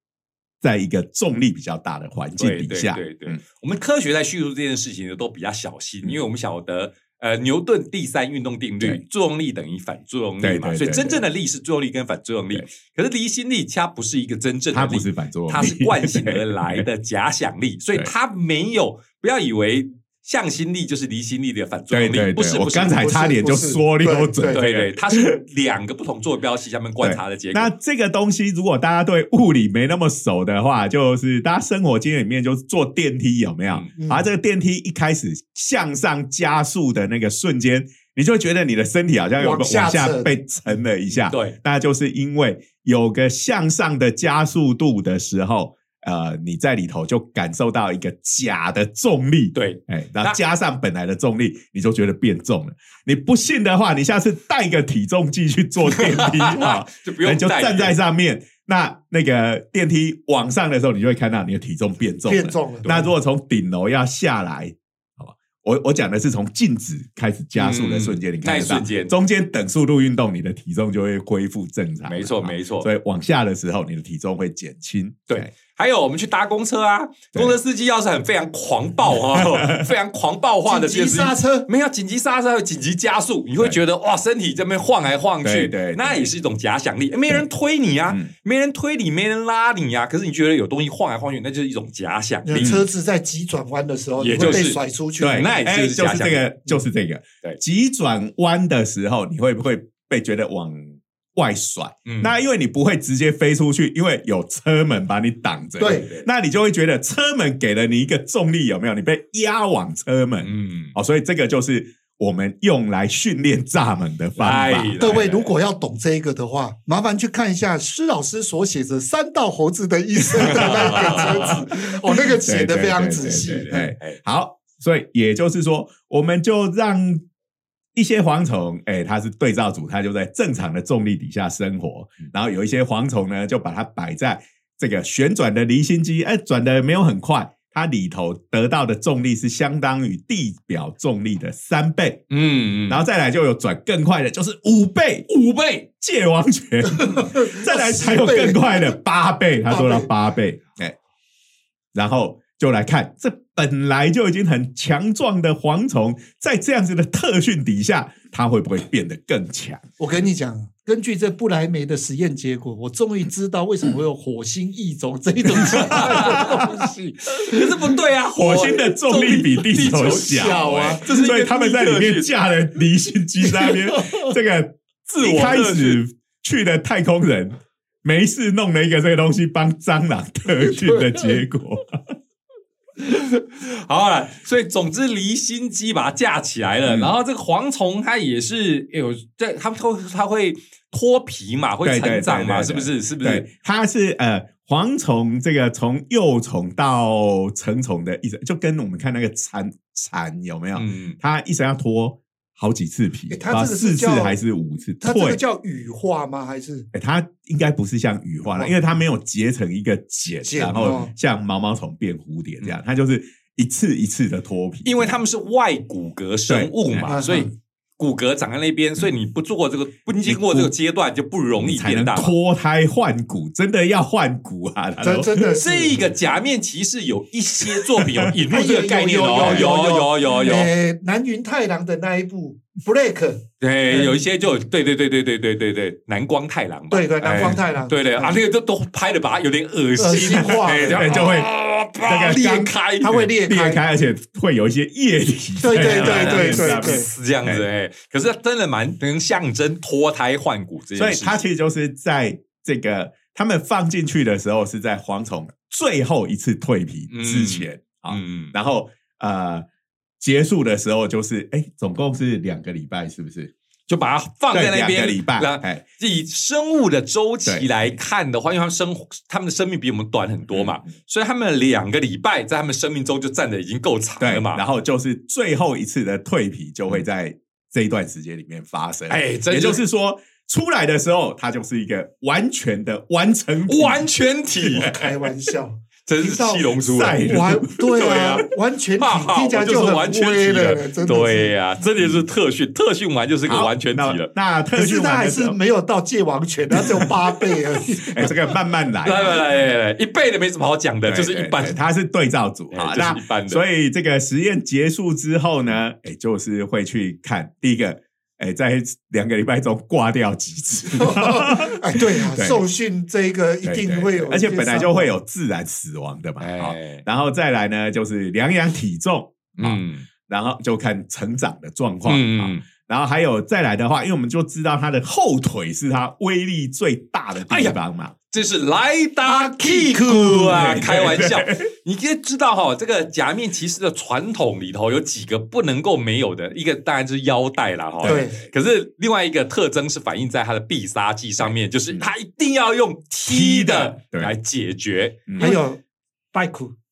在一个重力比较大的环境对底对下。对对嗯，我们科学在叙述这件事情呢，都比较小心，因为我们晓得。呃，牛顿第三运动定律对，作用力等于反作用力对嘛，对所以对真对正的力是作用力跟反作用力对。可是离心力它不是一个真正的它力，不是反作用力，它是惯性而 来的假想力，所以它没有。不要以为向心力就是离心力的反作对。用对对力，不对，是我不是刚，才差点就说溜不是不嘴是对了。对，它是两个不同坐标系下面观察的结果。嗯那这个东西，如果大家对物理没那么熟的话，就是大家生活经验里面，就是坐电梯有没有？嗯啊，这个电梯一开始向上加速的那个瞬间，你就会觉得你的身体好像有个往下往下沉被沉了一下。对那就是因为有个向上的加速度的时候，呃，你在里头就感受到一个假的重力，，对， 哎，然那后加上本来的重力，你就觉得变重了。你不信的话，你下次带个体重计去坐电 梯啊，就不人用就带站在上面。那那个电梯往上的时候，你就会看到你的体重变重了。变重了，那如果从顶楼要下来，好吧，我我讲的是从静止开始加速的瞬间，嗯你看得那一到瞬间中间等速度运动，你的体重就会恢复正常了。没错啊没错所以往下的时候，你的体重会减轻。哎对还有我们去搭公车啊，对公车司机要是很非常狂暴哦， 非常狂暴化的紧急司机刹车，没有紧急刹车，还有紧急加速，你会觉得哇，身体这边晃来晃去，对对对那也是一种假想力，没人推你啊，嗯没人推你，没人拉你啊，可是你觉得有东西晃来晃去，那就是一种假想你的力。车子在急转弯的时候，也你就会是被甩出去。对，那也哎就是就假是想这力个，就是这个。对急转弯的时候，你会不会被觉得往外甩？嗯那因为你不会直接飞出去，因为有车门把你挡着。对那你就会觉得车门给了你一个重力，有没有？你被压往车门。嗯，哦，所以这个就是我们用来训练蚱蜢的方来法。各位哎如果要懂这个的话，麻烦去看一下施老师所写着《三道猴子的一生》的那个折子，哦，那个写的非常仔细对对。对对哎对好，所以也就是说，我们就让一些蝗虫，哎，它是对照组，它就在正常的重力底下生活，然后有一些蝗虫呢，就把它摆在这个旋转的离心机，哎，转的没有很快。它里头得到的重力是相当于地表重力的三倍，嗯，然后再来就有转更快的，就是五倍五倍，界王 拳，再来才有更快的八倍，他说到八倍，哎，然后就来看这本来就已经很强壮的蝗虫，在这样子的特训底下，它会不会变得更强？我跟你讲，根据这布莱梅的实验结果，我终于知道为什么会有火星异种这一种奇怪的东西。可 是不对啊，火星的重力比地球小啊哎，这是一个所以他们在里逆面特性架了离心机在那边，这个自我一开特训始去的太空人没事弄了一个这个东西帮蟑螂特训的结果。好了，所以总之离心机把它架起来了，嗯然后这个蝗虫它也是有这它会它会脱皮嘛，会对对成长嘛，对对对是不是？是不对嗯是？，它是呃蝗虫这个从幼虫到成虫的一生，就跟我们看那个蚕蚕有没有？嗯，它一生要脱好几次皮诶，它不知道这个是四次叫还是五次？它这个蜕叫羽化吗？还是诶它应该不是像羽化了，因为它没有结成一个茧，茧然后哦嗯像毛毛虫变蝴蝶这样，它就是一次一次的脱皮。因为它们是外骨骼生物对嘛，嗯所以骨骼长在那边，所以你不做这个不经过这个阶段，就不容易才变能大嘛。脱胎换骨，真的要换骨啊！它真都真的是这个假面骑士有一些作品有引入这个概念哦哎，有有有有有，诶南云太郎的那一部《Break》，对，有一些就有对对对对对对对对，南光太郎吧，对对，南光太郎，对对啊，那个都都拍的把它有点恶恶心心化哎了这样对就会啊那个裂刚开，它会裂裂开。开，而且会有一些液 体在对对它的对对上面对对是这样子哎。可是真的蛮能象征脱胎换骨这所件以事它情。其实就是在这个他们放进去的时候，是在蝗虫最后一次蜕皮之前啊、嗯，然后呃结束的时候就是哎，总共是两个礼拜，是不是？就 把它放在对，那两个边礼拜，然后哎，以生物的周期对来看的话，因为他们生他们的生命比我们短很多嗯嘛，所以他们两个礼拜在他们生命中就站的已经够长对了嘛。然后就是最后一次的蜕皮就会在这一段时间里面发生，哎真是也就是说。出来的时候，它就是一个完全的完成品 完全 体，我开玩笑，真是七龙珠啊赛哎 对完对啊啊，完全体哈听起来我很是完全体威了，真的是对呀、这就是特训，特训完就是嗯个好完全体了。那那特可是训他完还的时是候，没有到界王权，他只有八倍而 已。哎，这个慢慢来，来来来来来，一倍的没什么好讲的，对就是对一般对，它是对照组哎 啊。就是那一般的。嗯所以这个实验结束之后呢，哎，就是会去看第一个，哎，在两个礼拜中挂掉几 次，哎，对啊，对受训这个一对定对会对有，而且本来就会有自然死亡的嘛。好，哎，然后再来呢，就是量量体重，嗯然后就看成长的状况啊。嗯，然后还有再来的话，因为我们就知道它的后腿是它威力最大的地方嘛。这是莱达 kick 啊，对对对 开玩笑，你应该知道哈、这个假面骑士的传统里头有几个不能够没有的，一个当然就是腰带啦哈、对可是另外一个特征是反映在他的必杀技上面，就是他一定要用踢的踢的对来解决。嗯还有拜苦，